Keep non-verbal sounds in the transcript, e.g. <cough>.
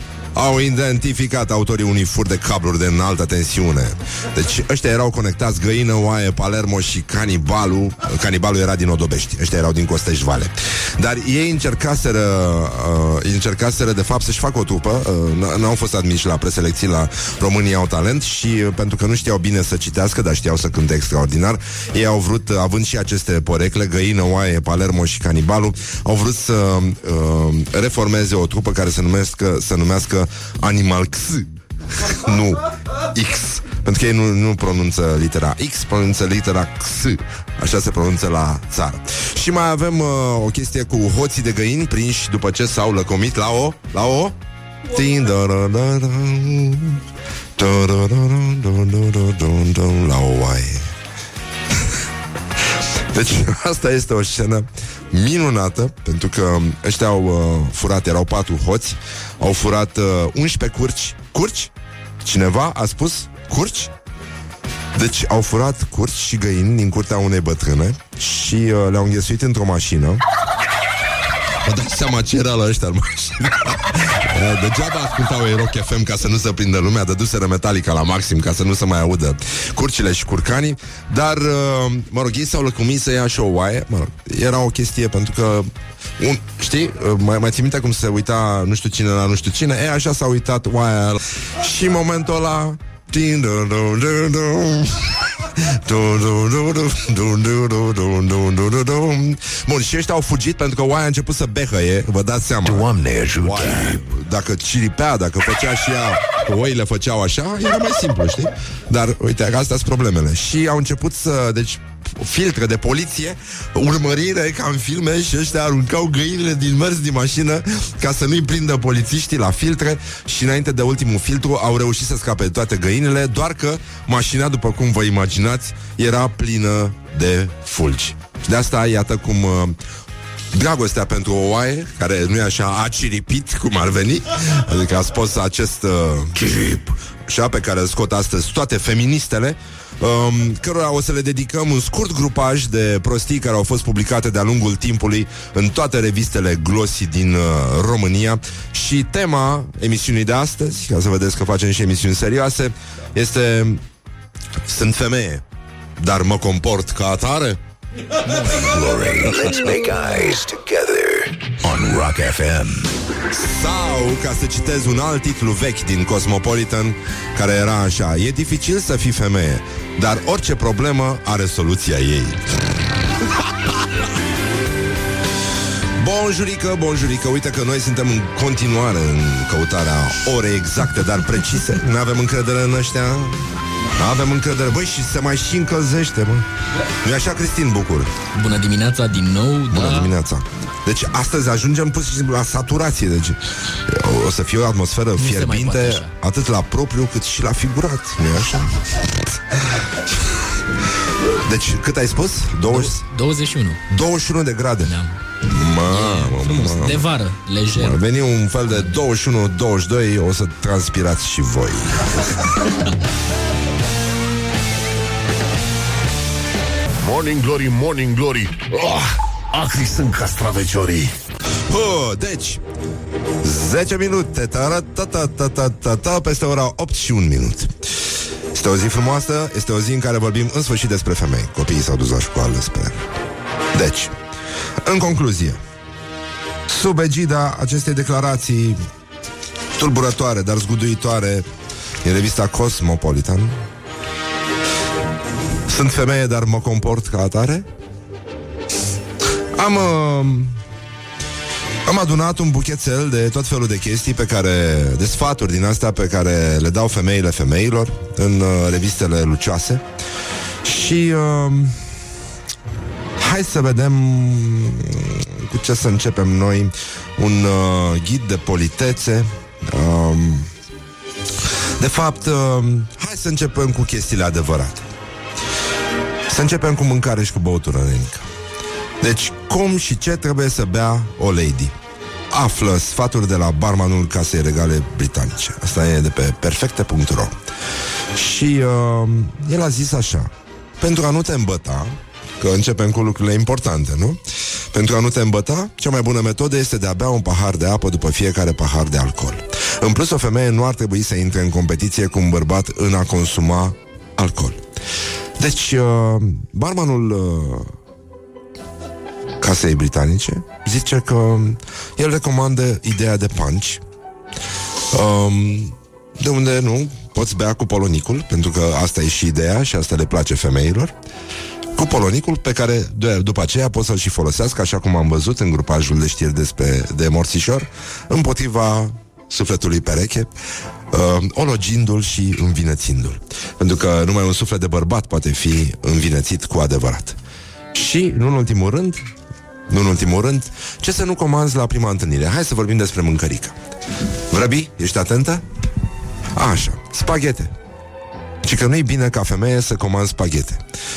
au identificat autorii unui fur de cabluri de înaltă tensiune. Deci ăștia erau conectați Găină, Oaie, Palermo și Canibalul. Canibalul era din Odobești, ăștia erau din Costești Vale. Dar ei încercaseră, uh, încercaseră de fapt să-și facă o trupă, uh, n-au fost admiși la preselecții la România au talent și uh, pentru că nu știau bine să citească, dar știau să cânte extraordinar, ei au vrut, uh, având și aceste porecle, Găină, Oaie, Palermo și Canibalul, au vrut să uh, reformeze o trupă care se numească, să numească Animal X Nu X pentru că ei nu, nu pronunță litera X, pronunță litera X. Așa se pronunță la țară. Și mai avem uh, o chestie cu hoții de găini prinși după ce s-au lăcomit la o... La o... La o oaie. Deci asta este o scenă minunată, pentru că ăștia au uh, furat, erau patru hoți, au furat uh, 11 curci. Curci? Cineva a spus curci? Deci au furat curci și găini din curtea unei bătrâne și uh, le-au înghesuit într-o mașină Vă dați seama ce era la ăștia în mașină <laughs> Degeaba ascultau ei Rock FM ca să nu se prindă lumea Dăduseră Metallica la maxim ca să nu se mai audă curcile și curcanii Dar, uh, mă rog, ei s-au lăcumit să ia și o oaie Mă rog, era o chestie pentru că un, știi, uh, mai, mai ții minte cum se uita nu știu cine la nu știu cine? E, așa s-a uitat oaia Și în momentul ăla Bun, și ăștia au fugit pentru că oaia a început să behăie Vă dați seama. Doamne ajută! Oaia, Dacă ciripea, dacă făcea și ea Oile făceau așa, era mai simplu, știi? Dar, uite, astea sunt problemele. Și au început să, deci filtre de poliție, urmărire ca în filme și ăștia aruncau găinile din mers din mașină ca să nu-i prindă polițiștii la filtre și înainte de ultimul filtru au reușit să scape toate găinile, doar că mașina, după cum vă imaginați, era plină de fulgi. Și de asta, iată cum uh, dragostea pentru o oaie, care nu e așa, a ciripit, cum ar veni, adică a spus acest uh, cirip, și pe care îl scot astăzi toate feministele, um, cărora o să le dedicăm un scurt grupaj de prostii care au fost publicate de-a lungul timpului în toate revistele glossy din uh, România. Și tema emisiunii de astăzi, ca să vedeți că facem și emisiuni serioase, este Sunt femeie, dar mă comport ca atare? Glory. Let's make eyes together On Rock FM Sau, ca să citez un alt titlu vechi din Cosmopolitan Care era așa E dificil să fii femeie Dar orice problemă are soluția ei. <laughs> Bonjurică, bonjurică Uite că noi suntem în continuare În căutarea orei exacte Dar precise. Nu avem încredere în ăștia avem încredere, băi, și se mai și încălzește, mă nu așa, Cristin Bucur? Bună dimineața din nou Bună da. dimineața Deci astăzi ajungem pur și simplu la saturație Deci o să fie o atmosferă se mai fierbinte poate așa. Atât la propriu cât și la figurat nu e așa? Deci cât ai spus? 20, 21 21 de grade da. Mamă, Frumos, mamă de vară, lejer Ar veni un fel de 21-22 O să transpirați și voi <laughs> Morning Glory, Morning Glory. Oh, Acri sunt castraveciorii. Hă, deci 10 minute ta ta ta ta ta ta ta Peste ora 8 și 1 minut. Este o zi frumoasă Este o zi în care vorbim în sfârșit despre femei. Copiii s-au dus la școală, sper. Deci, în concluzie Sub egida acestei declarații Tulburătoare, dar zguduitoare În revista Cosmopolitan Sunt femeie, dar mă comport ca atare Am uh, Am adunat un buchețel de tot felul de chestii pe care, de sfaturi din astea pe care le dau femeile femeilor în uh, revistele lucioase. Și uh, hai să vedem cu ce să începem noi. Un uh, ghid de politețe. Uh, de fapt, uh, hai să începem cu chestiile adevărate. Să începem cu mâncare și cu băutură, Renica. Deci, cum și ce trebuie să bea o lady? Află sfaturi de la barmanul Casei Regale Britanice. Asta e de pe perfecte.ro Și uh, el a zis așa Pentru a nu te îmbăta Că începem cu lucrurile importante, nu? Pentru a nu te îmbăta, cea mai bună metodă este de a bea un pahar de apă după fiecare pahar de alcool. În plus, o femeie nu ar trebui să intre în competiție cu un bărbat în a consuma alcool. Deci, uh, barmanul uh, casei britanice zice că el recomandă ideea de punch, um, de unde nu poți bea cu polonicul, pentru că asta e și ideea și asta le place femeilor, cu polonicul pe care de, după aceea pot să-l și folosească, așa cum am văzut în grupajul de știri despre de morțișor, împotriva sufletului pereche, uh, ologindu-l și învinețindu-l. Pentru că numai un suflet de bărbat poate fi învinețit cu adevărat. Și, nu în ultimul rând, nu în ultimul rând, ce să nu comanzi la prima întâlnire? Hai să vorbim despre mâncărică. Vrăbi, ești atentă? Așa, spaghete. Și că nu-i bine ca femeie să comanzi spaghete.